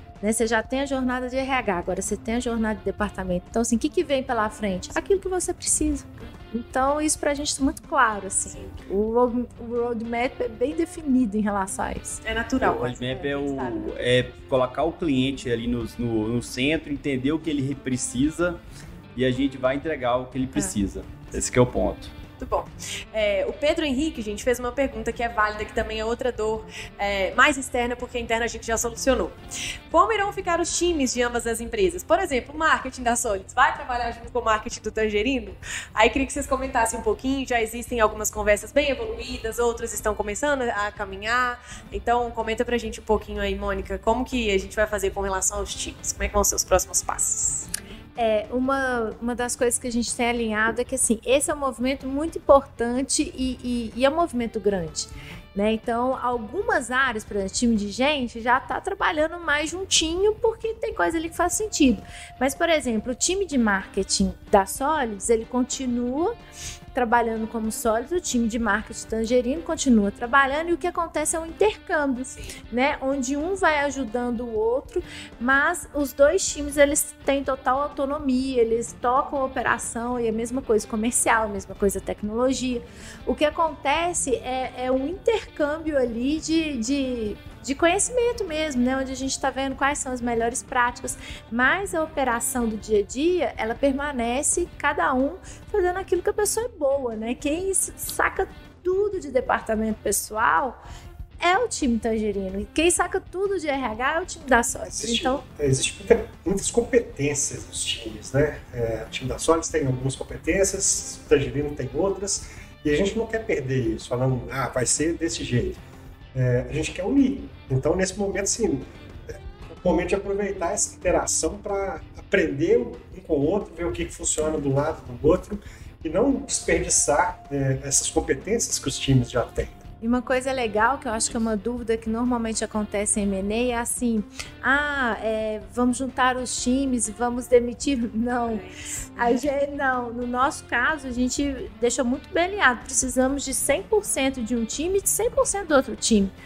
Né? Você já tem a jornada de RH, agora você tem a jornada de departamento. Então, assim, o que, que vem pela frente? Aquilo que você precisa. Então, isso pra gente é muito claro, assim. O, road, o roadmap é bem definido em relação a isso. É natural. O roadmap é, o, é colocar o cliente ali no, no, no, centro, entender o que ele precisa e a gente vai entregar o que ele precisa. É. Esse é o ponto. Muito bom. É, o Pedro Henrique, gente, fez uma pergunta que é válida, que também é outra dor é, mais externa, porque a interna a gente já solucionou. Como irão ficar os times de ambas as empresas? Por exemplo, o marketing da Solids vai trabalhar junto com o marketing do Tangerino? Aí queria que vocês comentassem um pouquinho. Já existem algumas conversas bem evoluídas, outras estão começando a caminhar. Então, comenta pra gente um pouquinho aí, Mônica, como que a gente vai fazer com relação aos times? Como é que vão ser os próximos passos? É, uma, uma das coisas que a gente tem alinhado é que assim, esse é um movimento muito importante e, e, e é um movimento grande. Né? Então, algumas áreas, por exemplo, time de gente já está trabalhando mais juntinho porque tem coisa ali que faz sentido. Mas, por exemplo, o time de marketing da Solids, ele continua trabalhando como sólido, o time de marketing Tangerino continua trabalhando e o que acontece é um intercâmbio, né? Onde um vai ajudando o outro, mas os dois times eles têm total autonomia, eles tocam a operação e a mesma coisa comercial, a mesma coisa tecnologia. O que acontece é, é um intercâmbio ali de, de de conhecimento mesmo, né? Onde a gente está vendo quais são as melhores práticas. Mas a operação do dia a dia, ela permanece cada um fazendo aquilo que a pessoa é boa, né? Quem saca tudo de departamento pessoal é o time tangerino. E quem saca tudo de RH é o time da Solis. Existe, então... Existem muitas competências nos times, né? É, o time da Solis tem algumas competências, o tangerino tem outras. E a gente não quer perder isso, falando, ah, vai ser desse jeito é, a gente quer unir. Então, nesse momento, sim, é o momento de aproveitar essa interação para aprender um com o outro, ver o que, que funciona do lado do outro e não desperdiçar é, essas competências que os times já têm. E uma coisa legal, que eu acho que é uma dúvida que normalmente acontece em M&A, é assim, ah, é, vamos juntar os times, vamos demitir? Não, a gente, não. No nosso caso, a gente deixou muito bem alinhado. Precisamos de 100% de um time e de 100% do outro time.